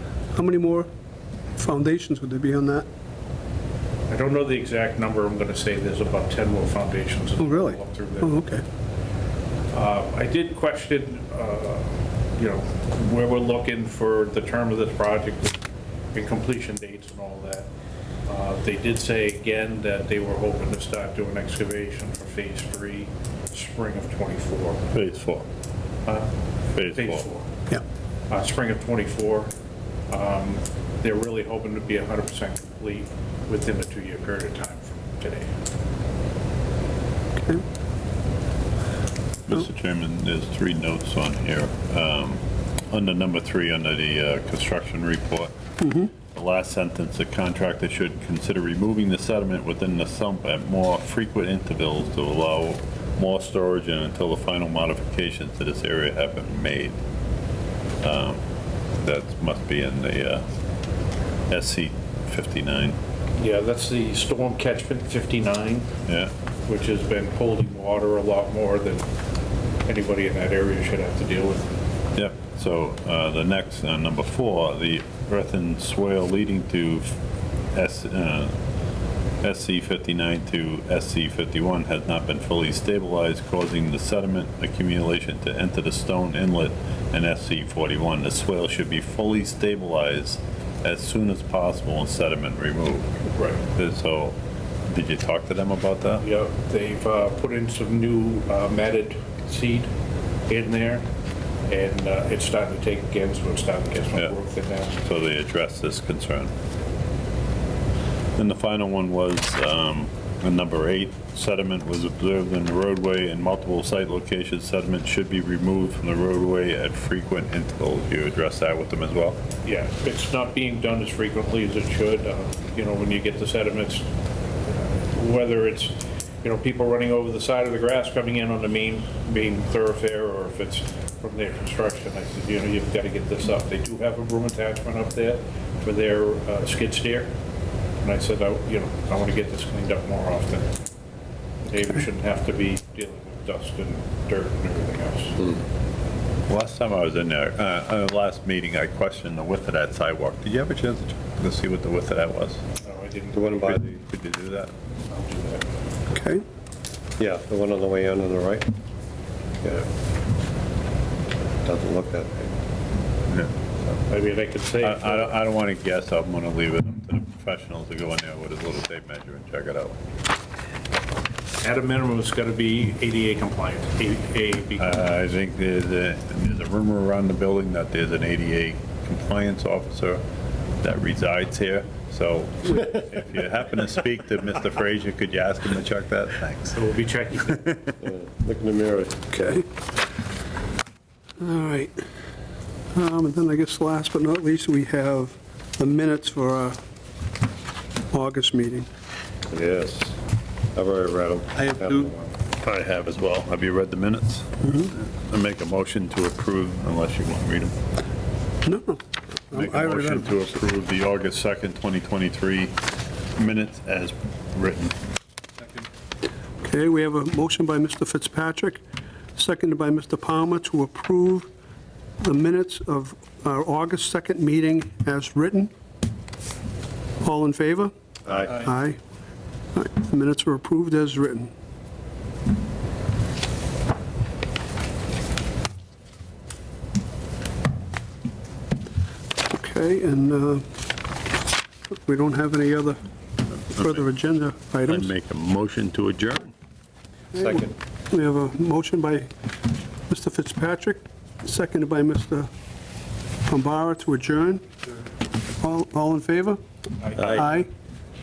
How many more foundations would there be on that? I don't know the exact number, I'm gonna say there's about 10 more foundations. Oh, really? up through there. Uh, Oh, okay. I did question, uh, you know, where we're looking for the term of this project and completion dates and all that. Uh, They did say again that they were hoping to start doing excavation for phase three, spring of '24. Phase four. Phase four, Yeah. uh, spring of '24. They're really hoping to be 100% complete within a two-year period of time from today. Okay. Mr. Chairman, there's three notes on here. Um, Under number three, under the uh, construction report, the last sentence, the contractor should consider removing the sediment within the sump at more frequent intervals to allow more storage and until the final modifications to this area have been made. Um, That must be in the uh, SC 59, Yeah, that's the storm catchment 59. yeah? which has been holding water a lot more than anybody in that area should have to deal with. Yep, so uh, the next, uh, number four, the earthen swale leading to S- uh, SC 59 to SC 51 has not been fully stabilized, causing the sediment accumulation to enter the stone inlet in SC 41. The swale should be fully stabilized as soon as possible and sediment removed. Right. So, did you talk to them about that? Yeah, they've uh, put in some new uh, matted seed in there, and uh, it's starting to take again, so it's starting to get Yeah. some growth in there. So they addressed this concern. And the final one was, um, on number eight, sediment was observed in the roadway in multiple site locations. Sediment should be removed from the roadway at frequent intervals. You address that with them as well? Yeah, it's not being done as frequently as it should, uh, you know, when you get the sediments, whether it's, you know, people running over the side of the grass coming in on the main, main thoroughfare, or if it's from their construction, I said, you know, you've got to get this up. They do have a broom attachment up there for their uh, skid steer, and I said, I, you know, I want to get this cleaned up more often. They shouldn't have to be dealing with dust and dirt and everything Hmm. else. Last time I was in there, uh, uh, last meeting, I questioned the width of that sidewalk. Did you have a chance to check to see what the width of that was? No, I didn't. The one by the, Could you do that? I'll do that. Okay. yeah, the one on the way in on the right. Yeah. Doesn't look that big. Yeah. I mean, I could say. I, I don't, I don't want to guess. I'm going to leave it up to the professionals to go in there with a little tape measure and check it out. At a minimum, it's got to be ADA compliant, ADA be- Uh, I think there's a, there's a rumor around the building that there's an ADA compliance officer that resides here. So if you happen to speak to Mr. Frazier, could you ask him to check that? Thanks. so we'll be checking. Yeah, Look in the mirror. Okay. All right. Um, And then I guess last but not least, we have the minutes for our August meeting. Yes. I've already read them. I have two. I have as well. Have you read the minutes? I make a motion to approve, unless you want to read them. No, no. Make I a already read motion to approve the August 2nd, 2023 minutes as written. Okay, we have a motion by Mr. Fitzpatrick, seconded by Mr. Palmer to approve the minutes of our August 2nd meeting as written. All in favor? Aye. Aye. All right, The Minutes are approved as written. Okay, and uh, we don't have any other further agenda I items. make a motion to adjourn. Second. We have a motion by Mr. Fitzpatrick, seconded by Mr. Bombara to adjourn. All oh all in favor? Aye.